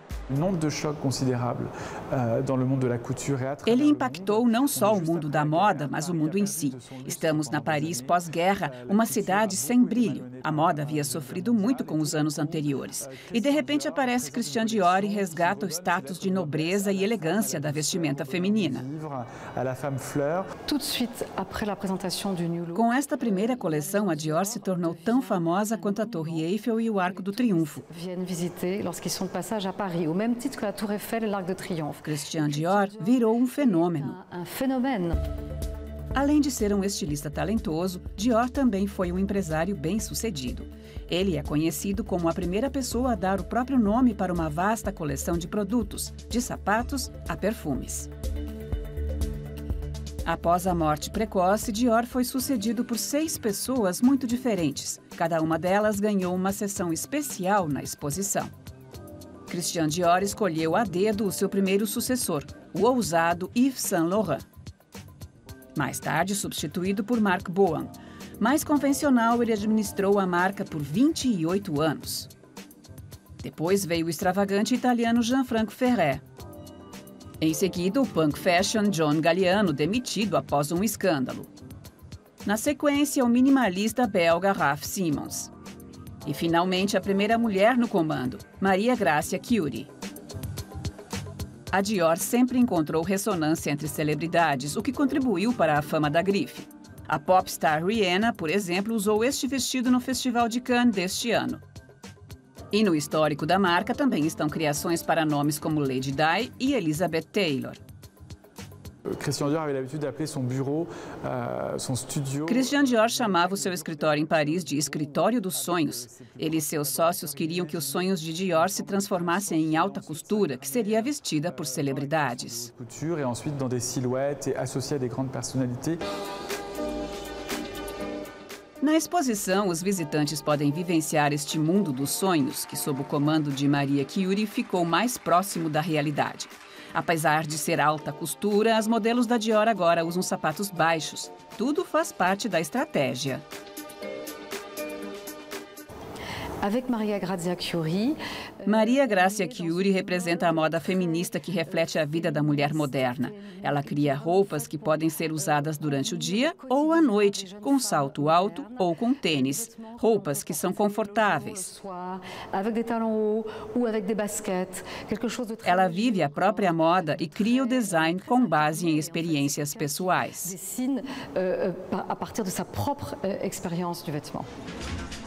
Euh, Ele impactou não só o mundo da moda, mas o mundo em si. Estamos na Paris pós-guerra, uma cidade sem brilho. A moda havia sofrido muito com os anos anteriores. E de repente aparece Christian Dior e resgata o status de nobreza e elegância da vestimenta feminina. Com esta primeira coleção, a Dior se tornou tão famosa quanto a Torre Eiffel e o Arco do Triunfo même titre que la Tour Eiffel et l'Arc de Triomphe. Christian Dior virou um fenômeno. Un phénomène. Além de ser um estilista talentoso, Dior também foi um empresário bem-sucedido. Ele é conhecido como a primeira pessoa a dar o próprio nome para uma vasta coleção de produtos, de sapatos a perfumes. Após a morte precoce, Dior foi sucedido por seis pessoas muito diferentes. Cada uma delas ganhou uma sessão especial na exposição. Christian Dior escolheu a dedo o seu primeiro sucessor, o ousado Yves Saint Laurent. Mais tarde, substituído por Marc Boan. Mais convencional, ele administrou a marca por 28 anos. Depois veio o extravagante italiano Gianfranco Ferrer. Em seguida, o punk fashion John Galliano, demitido após um escândalo. Na sequência, o minimalista belga Raf Simons. E finalmente a primeira mulher no comando, Maria Grácia Curie. A Dior sempre encontrou ressonância entre celebridades, o que contribuiu para a fama da grife. A popstar Rihanna, por exemplo, usou este vestido no Festival de Cannes deste ano. E no histórico da marca também estão criações para nomes como Lady Di e Elizabeth Taylor. Christian Dior avait l'habitude d'appeler son bureau, uh, son studio. Christian Dior chamava o seu escritório em Paris de escritório dos sonhos. Ele e seus sócios queriam que os sonhos de Dior se transformassem em alta costura, que seria vestida por celebridades. Couture et ensuite dans des silhouettes et associée à des grandes personnalités. Na exposição, os visitantes podem vivenciar este mundo dos sonhos, que, sob o comando de Maria Curie, ficou mais próximo da realidade. Apesar de ser alta costura, as modelos da Dior agora usam sapatos baixos. Tudo faz parte da estratégia. Maria Grácia Chiuri representa a moda feminista que reflete a vida da mulher moderna. Ela cria roupas que podem ser usadas durante o dia ou à noite, com salto alto ou com tênis. Roupas que são confortáveis. Ela vive a própria moda e cria o design com base em experiências pessoais. Euh, euh, a partir de sua própria experiência do vêtement.